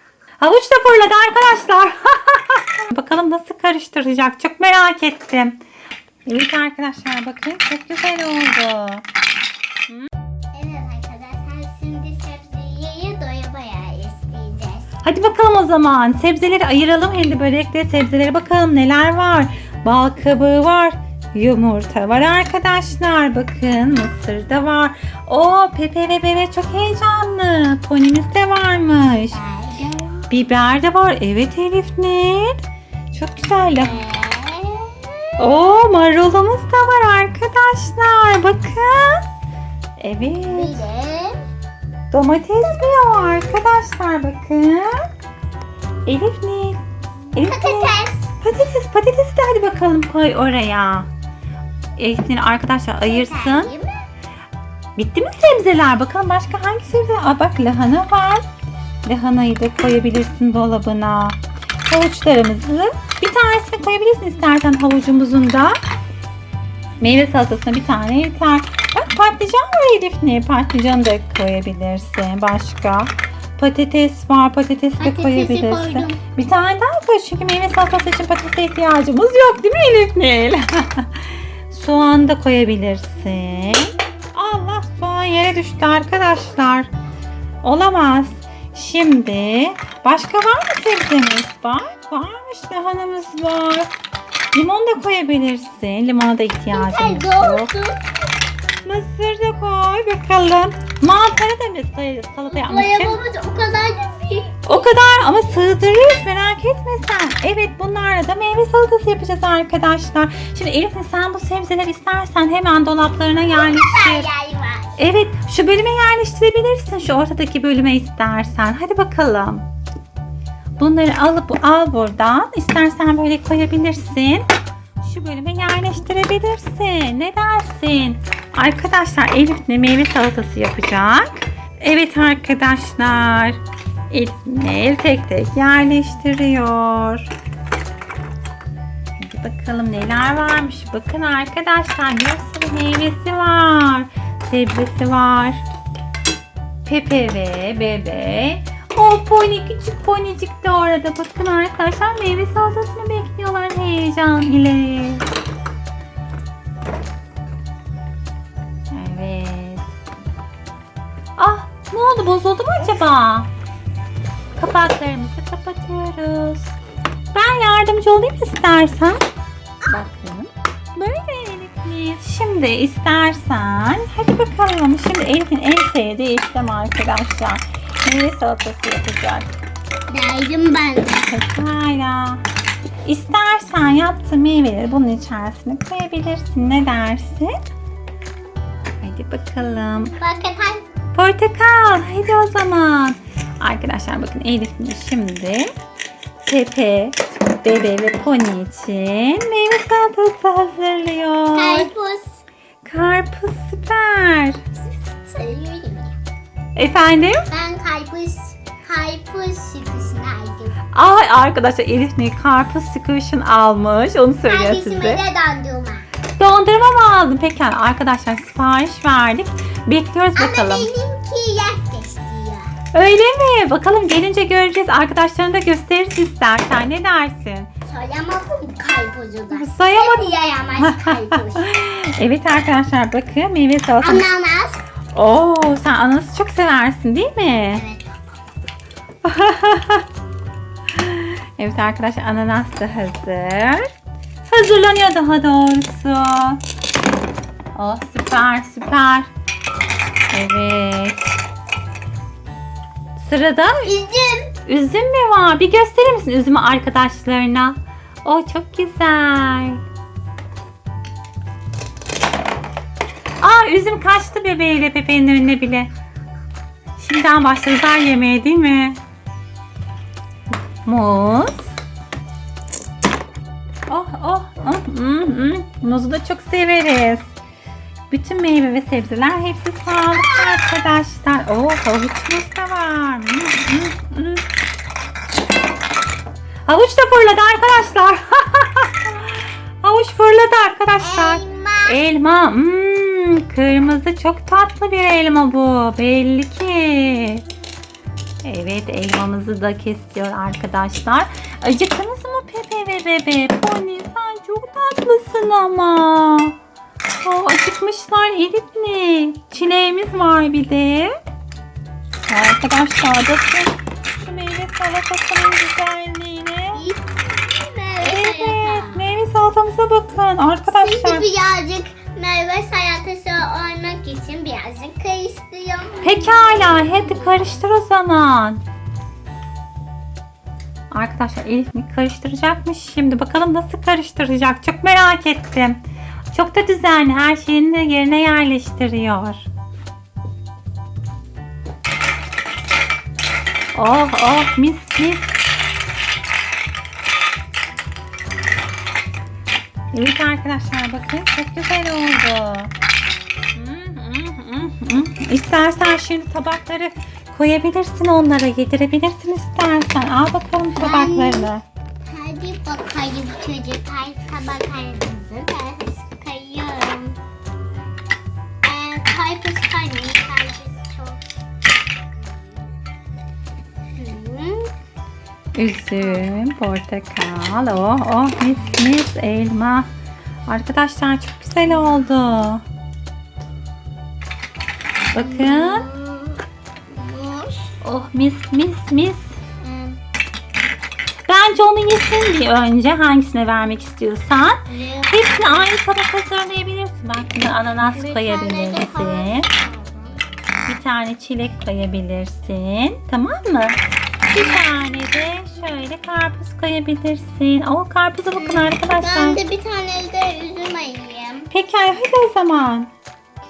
Havuç da fırladı arkadaşlar. Bakalım nasıl karıştıracak. Çok merak ettim. Evet arkadaşlar bakın çok güzel oldu. Evet arkadaşlar şimdi sebzeyi doya bayağı isteyeceğiz. Hadi bakalım o zaman. Sebzeleri ayıralım. Hem de böylelikle sebzelere bakalım neler var. Bal kabağı var. Yumurta var arkadaşlar. Bakın mısır da var. O Pepe ve Bebe çok heyecanlı. Ponimiz de varmış. Biber de var. Evet Elif Nil. Çok güzel. Oo marulumuz da var arkadaşlar. Bakın. Evet. Domates mi o arkadaşlar bakın. Elif Nil. Elif Nil. patates. Patates. Patatesi de hadi bakalım koy oraya. Elif Nil arkadaşlar ayırsın. Bitti mi sebzeler? Bakalım başka hangi sebze? Aa bak lahana var. Lahanayı da koyabilirsin dolabına. Havuçlarımızı bir tanesini koyabilirsin istersen havucumuzun da. Meyve salatasına bir tane yeter. Bak patlıcan var Elif ne? Patlıcanı da koyabilirsin. Başka? Patates var. Patates de Patatesi koyabilirsin. koydum. Bir tane daha koy çünkü meyve salatası için patatese ihtiyacımız yok değil mi Elif Nil? Soğan da koyabilirsin. Allah soğan yere düştü arkadaşlar. Olamaz. Şimdi başka var mı sebzemiz? Var. Varmış lahanamız var. Limon da koyabilirsin. Limona da ihtiyacımız yok. Mısır da koy bakalım. Mantarı da say- salataya almışım? Boyamamız o kadar. O kadar ama sığdırırız merak etme sen. Evet bunlarla da meyve salatası yapacağız arkadaşlar. Şimdi Elif sen bu sebzeleri istersen hemen dolaplarına yerleştir. Evet şu bölüme yerleştirebilirsin. Şu ortadaki bölüme istersen. Hadi bakalım. Bunları alıp al buradan. İstersen böyle koyabilirsin. Şu bölüme yerleştirebilirsin. Ne dersin? Arkadaşlar Elif ne meyve salatası yapacak. Evet arkadaşlar. Elif tek tek yerleştiriyor. Hadi bakalım neler varmış. Bakın arkadaşlar bir sürü meyvesi var. Sebzesi var. Pepe ve bebe. O pony küçük ponicik de orada. Bakın arkadaşlar meyve salatasını bekliyorlar heyecan ile. Evet. Ah ne oldu bozuldu mu acaba? Kapaklarımızı kapatıyoruz. Ben yardımcı olayım istersen. Bakın. Böyle Elif'in. Şimdi istersen hadi bakalım. Şimdi Elif'in en sevdiği işlem arkadaşlar. Meyve salatası yapacak. Derdim ben de. Pekala. İstersen yaptığın meyveleri bunun içerisine koyabilirsin. Ne dersin? Hadi bakalım. Hangi Portakal. Hadi o zaman. Arkadaşlar bakın Elif'in şimdi Pepe, Bebe ve Pony için meyve salatası hazırlıyor. karpuz. Karpuz süper. Efendim? Ben karpuz, karpuz sütüsünü aldım. Ay arkadaşlar Elif ne karpuz squish'ın almış. Onu söylüyor Kardeşime size. de dondurma. Dondurma mı aldın? Pekala arkadaşlar sipariş verdik. Bekliyoruz Ama bakalım. istiyor. Öyle mi? Bakalım gelince göreceğiz. Arkadaşlarına da gösteririz istersen. Ne dersin? Soyamadım karpuzu da. Sayamadım. Hep karpuz. Evet arkadaşlar bakın meyve salatası. Ananas. Oo sen ananası çok seversin değil mi? Evet. Evet arkadaşlar ananas da hazır. Hazırlanıyor daha doğrusu. Oh süper süper. Evet. Sırada Üzüm. üzüm mü var? Bir gösterir misin üzümü arkadaşlarına? Oh çok güzel. Aa üzüm kaçtı bebeğiyle bebeğin önüne bile. Şimdiden başladılar yemeğe değil mi? Muz. Oh oh oh. Hmm, hmm. Muzu da çok severiz. Bütün meyve ve sebzeler hepsi sağlıklı arkadaşlar. Oh havuçumuz da var. Hmm, hmm, hmm. Havuç da fırladı arkadaşlar. Havuç fırladı arkadaşlar. Elma. Elma. Hmm, kırmızı çok tatlı bir elma bu. Belli ki. Evet elmamızı da kesiyor arkadaşlar. Acıktınız mı Pepe ve Bebe? Pony sen çok tatlısın ama. Oo, acıkmışlar Elif'le. Çileğimiz var bir de. Arkadaşlar bakın şu meyve salatasının güzelliğine. Evet meyve salatamıza bakın arkadaşlar. Şimdi birazcık meyve salatası olmak için birazcık karıştırıyorum. Pekala hadi karıştır o zaman. Arkadaşlar Elif mi karıştıracakmış şimdi bakalım nasıl karıştıracak çok merak ettim. Çok da düzenli her şeyini de yerine yerleştiriyor. Oh oh mis mis. Evet arkadaşlar bakın çok güzel oldu. İstersen şimdi tabakları koyabilirsin onlara yedirebilirsin istersen. Al bakalım tabaklarını. Hadi bakayım çocuklar tabaklarınızı da Üzüm, portakal, oh oh mis mis elma. Arkadaşlar çok güzel oldu. Bakın. Oh mis mis mis. Bence onu yesin bir önce hangisine vermek istiyorsan. Hepsini aynı tabak hazırlayabilirsin. Bak buna ananas koyabilirsin. Bir tane çilek koyabilirsin. Tamam mı? Bir tane de şöyle karpuz koyabilirsin. O karpuza bakın arkadaşlar. Ben de bir tane de üzüm ayırayım. Pekala hadi o zaman.